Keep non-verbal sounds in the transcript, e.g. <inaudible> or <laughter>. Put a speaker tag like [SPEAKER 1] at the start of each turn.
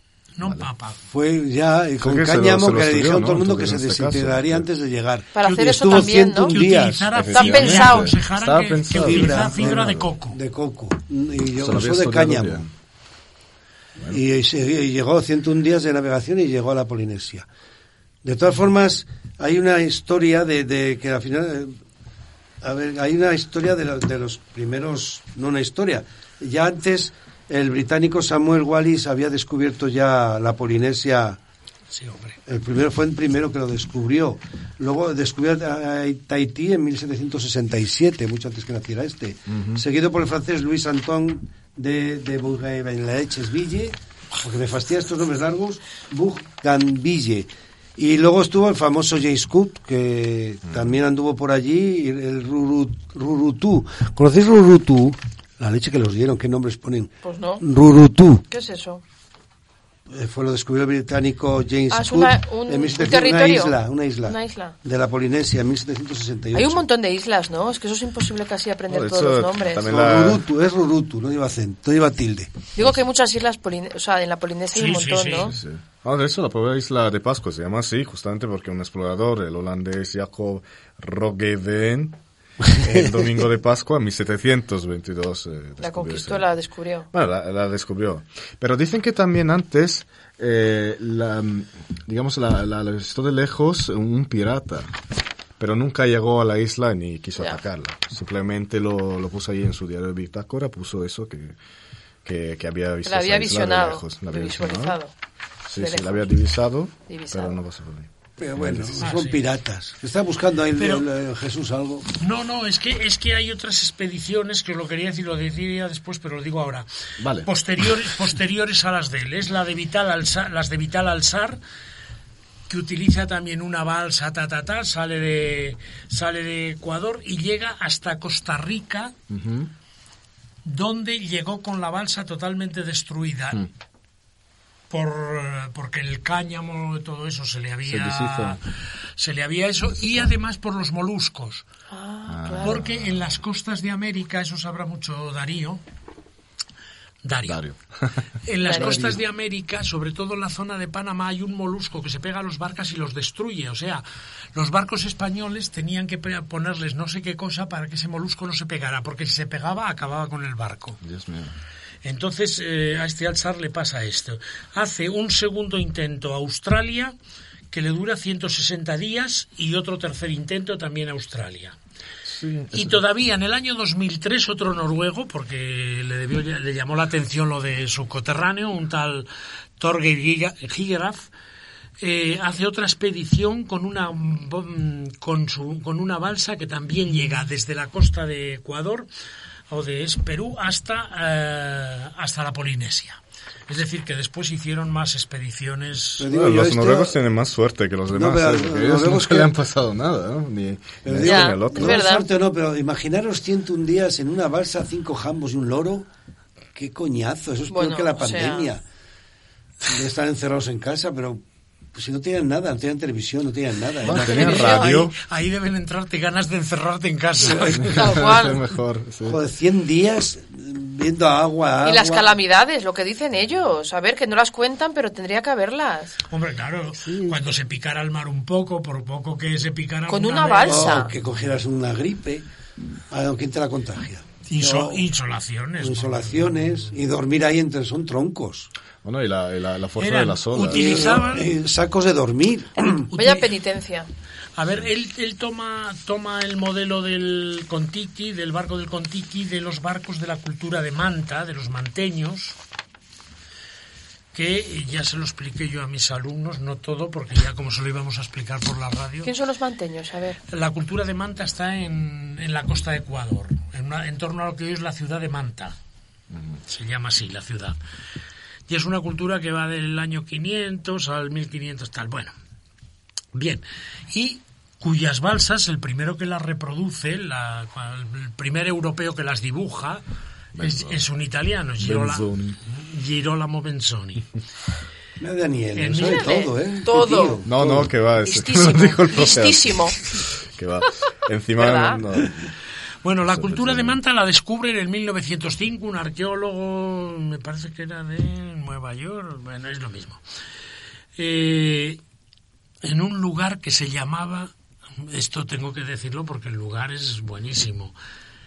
[SPEAKER 1] no empapa.
[SPEAKER 2] Fue ya y con
[SPEAKER 3] que se lo-
[SPEAKER 2] cáñamo
[SPEAKER 3] se lo
[SPEAKER 2] que le
[SPEAKER 3] estudió,
[SPEAKER 2] dijeron
[SPEAKER 3] ¿no?
[SPEAKER 2] todo el mundo que
[SPEAKER 3] Entonces,
[SPEAKER 2] se
[SPEAKER 3] en este caso,
[SPEAKER 2] desintegraría
[SPEAKER 3] porque-
[SPEAKER 2] antes de llegar.
[SPEAKER 4] Para
[SPEAKER 2] Y
[SPEAKER 4] hacer eso
[SPEAKER 2] estuvo
[SPEAKER 4] también, ¿no?
[SPEAKER 2] 101
[SPEAKER 1] Que
[SPEAKER 2] días
[SPEAKER 1] utilizara
[SPEAKER 3] Está
[SPEAKER 1] fibra,
[SPEAKER 4] pensado.
[SPEAKER 1] que aconsejaran
[SPEAKER 3] Está
[SPEAKER 1] que-
[SPEAKER 3] pensado.
[SPEAKER 1] que utilizara
[SPEAKER 2] fibra,
[SPEAKER 1] fibra de
[SPEAKER 2] no,
[SPEAKER 1] coco.
[SPEAKER 2] De coco. Y yo
[SPEAKER 3] Se lo había
[SPEAKER 2] uso de
[SPEAKER 3] estudiado
[SPEAKER 2] cáñamo.
[SPEAKER 3] bien.
[SPEAKER 2] Y, se- y llegó 101 días de navegación y llegó a la Polinesia. De todas formas, hay una historia de, de que al final. eh, A ver, hay una historia de, lo- de los primeros. No una historia. Ya antes, el británico Samuel Wallis había descubierto ya la Polinesia
[SPEAKER 1] Sí, hombre.
[SPEAKER 2] El primero fue el primero que lo descubrió. Luego descubrió a Tahití en 1767, mucho antes que naciera este. Seguido por el francés Luis Antoine de, de Bourg-en-Laecheville, porque me fastidia estos nombres largos, Bourg-en-Ville. Y luego estuvo el famoso James Cook, que también anduvo por allí, y el Ruru- Rurutú. ¿Conocéis Rurutú? La leche que los dieron, ¿qué nombres ponen?
[SPEAKER 4] Pues no.
[SPEAKER 2] Rurutú.
[SPEAKER 4] ¿Qué es eso?
[SPEAKER 2] Eh, Fue lo descubrió el británico James
[SPEAKER 4] Ah, es
[SPEAKER 2] Cook
[SPEAKER 4] una- un-
[SPEAKER 2] en
[SPEAKER 4] un
[SPEAKER 2] 1700,
[SPEAKER 4] territorio.
[SPEAKER 2] una isla, una isla,
[SPEAKER 4] Una isla.
[SPEAKER 2] de la Polinesia en 1768.
[SPEAKER 4] Hay un montón de islas, ¿no? Es que eso es imposible casi aprender
[SPEAKER 3] Bueno,
[SPEAKER 4] todos
[SPEAKER 3] eso
[SPEAKER 4] los nombres.
[SPEAKER 3] también-
[SPEAKER 2] No,
[SPEAKER 3] la-
[SPEAKER 2] Rurutu, es Rurutu, no lleva acento, no lleva tilde.
[SPEAKER 4] Digo que hay muchas islas, polin- o sea, en la Polinesia hay un
[SPEAKER 1] Sí, sí,
[SPEAKER 4] montón,
[SPEAKER 1] sí.
[SPEAKER 4] ¿no?
[SPEAKER 3] Sí. Ah, de hecho, la propia isla de Pascua se llama así, justamente porque un explorador, el holandés Jacob Roggeveen,
[SPEAKER 4] <laughs>
[SPEAKER 3] el domingo de Pascua, en 1722. eh,
[SPEAKER 4] La
[SPEAKER 3] descubrió
[SPEAKER 4] conquistó,
[SPEAKER 3] ese-
[SPEAKER 4] la descubrió.
[SPEAKER 3] Bueno, la, la descubrió. Pero dicen que también antes, eh, la, mm, digamos, la, la, la visitó de lejos un pirata. Pero nunca llegó a la isla ni quiso
[SPEAKER 4] Ya.
[SPEAKER 3] atacarla. Simplemente lo, lo puso ahí en su diario de bitácora, puso eso que, que, que había visto.
[SPEAKER 4] La había
[SPEAKER 3] esa isla de
[SPEAKER 4] visionado,
[SPEAKER 3] lejos. La
[SPEAKER 4] y
[SPEAKER 3] había
[SPEAKER 4] visualizado.
[SPEAKER 3] Sí,
[SPEAKER 4] de
[SPEAKER 3] sí,
[SPEAKER 4] lejos.
[SPEAKER 3] la había divisado,
[SPEAKER 4] Divisado.
[SPEAKER 3] pero no pasó por ahí.
[SPEAKER 2] Pero bueno,
[SPEAKER 1] Ah,
[SPEAKER 2] son
[SPEAKER 1] sí.
[SPEAKER 2] piratas. Está buscando ahí el-
[SPEAKER 1] Pero-
[SPEAKER 2] el- el Jesús algo.
[SPEAKER 1] No, no, es que, es que hay otras expediciones que lo quería decir, lo decía después, pero lo digo ahora.
[SPEAKER 3] Vale.
[SPEAKER 1] Posteriores, posteriores a las de él. Es la de Vital Alsa- las de Vital Alzar, que utiliza también una balsa, ta, ta, ta, sale de, sale de Ecuador y llega hasta Costa Rica, donde llegó con la balsa totalmente destruida.
[SPEAKER 3] Mm.
[SPEAKER 1] Por, eh, porque el cáñamo todo eso se le había
[SPEAKER 3] deshizo.
[SPEAKER 1] se le había eso y además por los moluscos
[SPEAKER 4] Ah, claro.
[SPEAKER 1] porque en las costas de América, eso sabrá mucho Darío. Darío.
[SPEAKER 3] Dario.
[SPEAKER 1] En las
[SPEAKER 4] Darío.
[SPEAKER 1] costas de América, sobre todo en la zona de Panamá, hay un molusco que se pega a los barcas y los destruye. O sea, los barcos españoles tenían que pe- ponerles no sé qué cosa para que ese molusco no se pegara, porque si se pegaba acababa con el barco.
[SPEAKER 3] <laughs> Dios mío.
[SPEAKER 1] Entonces eh, a este Alzar le pasa esto. Hace un segundo intento a Australia que le dura 160 días y otro tercer intento también a Australia. Y todavía en el año 2003 otro noruego, porque le, debió- le llamó la atención lo de su coterráneo, un tal Torgeir Giga- Higeraf, eh, hace otra expedición con una, mm, con, su- con una balsa que también llega desde la costa de Ecuador o de es Perú hasta, eh, hasta la Polinesia. Es decir, que después hicieron más expediciones.
[SPEAKER 2] Pero digo
[SPEAKER 3] Bueno,
[SPEAKER 2] yo,
[SPEAKER 3] los
[SPEAKER 2] esto-
[SPEAKER 3] noruegos tienen más suerte que los
[SPEAKER 2] No,
[SPEAKER 3] demás,
[SPEAKER 2] pero
[SPEAKER 3] ¿eh?
[SPEAKER 2] los
[SPEAKER 3] porque ellos
[SPEAKER 2] noruegos
[SPEAKER 3] nunca
[SPEAKER 2] que-
[SPEAKER 3] le han pasado nada, ¿no? Ni,
[SPEAKER 2] Pero
[SPEAKER 3] ni esto
[SPEAKER 2] digo,
[SPEAKER 3] ni
[SPEAKER 4] Ya,
[SPEAKER 3] el
[SPEAKER 4] es
[SPEAKER 3] otro.
[SPEAKER 2] No,
[SPEAKER 4] verdad.
[SPEAKER 2] suerte o no, pero imaginaros 101 días en una balsa, cinco jambos y un loro. Qué coñazo, eso es
[SPEAKER 4] Bueno,
[SPEAKER 2] peor que la
[SPEAKER 4] o sea-
[SPEAKER 2] pandemia. De estar encerrados en casa, pero pues, si no tenían nada, no tenían televisión, no tenían nada. ¿eh?
[SPEAKER 3] Bueno, tenían radio.
[SPEAKER 1] Ahí, ahí deben entrarte ganas de encerrarte en casa.
[SPEAKER 4] Tal
[SPEAKER 3] <laughs>
[SPEAKER 4] cual.
[SPEAKER 3] Es mejor, sí.
[SPEAKER 2] Joder, 100 días viendo agua,
[SPEAKER 3] Ah,
[SPEAKER 2] agua.
[SPEAKER 4] Y las calamidades, lo que dicen ellos. A ver, que no las cuentan, pero tendría que haberlas.
[SPEAKER 1] Hombre, claro, cuando se picara el mar un poco, por poco que se picara
[SPEAKER 4] Con una
[SPEAKER 1] alguna vez,
[SPEAKER 4] balsa.
[SPEAKER 2] Oh, que cogieras una gripe. Ah, ¿Quién te la contagia?
[SPEAKER 1] inso-
[SPEAKER 2] No,
[SPEAKER 1] insolaciones.
[SPEAKER 2] insolaciones. Y dormir ahí entre son troncos.
[SPEAKER 3] Bueno, y la, y la, la fuerza
[SPEAKER 1] Eran
[SPEAKER 3] de las olas.
[SPEAKER 1] útiles. Utilizaban-
[SPEAKER 2] Eh, eh, sacos de dormir. <clears throat>
[SPEAKER 4] Vaya penitencia.
[SPEAKER 1] A ver, él, él toma, toma el modelo del Contiki, del barco del Contiki, de los barcos de la cultura de Manta, de los manteños, que ya se lo expliqué yo a mis alumnos, no todo, porque ya como se lo íbamos a explicar por la radio.
[SPEAKER 4] ¿Quién son los manteños? A ver.
[SPEAKER 1] La cultura de Manta está en, en la costa de Ecuador, en, una- en torno a lo que hoy es la ciudad de Manta. Se llama así la ciudad. Y es una cultura que va del año 500 al 1500, tal. Bueno, bien. Y cuyas balsas, el primero que las reproduce, la- el primer europeo que las dibuja, es, es un italiano, Girola-
[SPEAKER 3] Benzoni.
[SPEAKER 1] Girolamo Benzoni.
[SPEAKER 2] Mira, Daniel,
[SPEAKER 1] Eh,
[SPEAKER 2] lo sabe
[SPEAKER 4] mírale,
[SPEAKER 2] todo, ¿eh?
[SPEAKER 4] todo.
[SPEAKER 2] Tío.
[SPEAKER 3] No, no, que va. <laughs> <laughs> eso me lo
[SPEAKER 4] Listísimo.
[SPEAKER 3] dijo el profe.
[SPEAKER 4] Listísimo.
[SPEAKER 3] Que va. Encima,
[SPEAKER 4] ¿Verdad?
[SPEAKER 3] no,
[SPEAKER 1] Bueno, la cultura de Manta la descubren en 1905 un arqueólogo, me parece que era de Nueva York, bueno, es lo mismo. Eh, en un lugar que se llamaba, esto tengo que decirlo porque el lugar es buenísimo,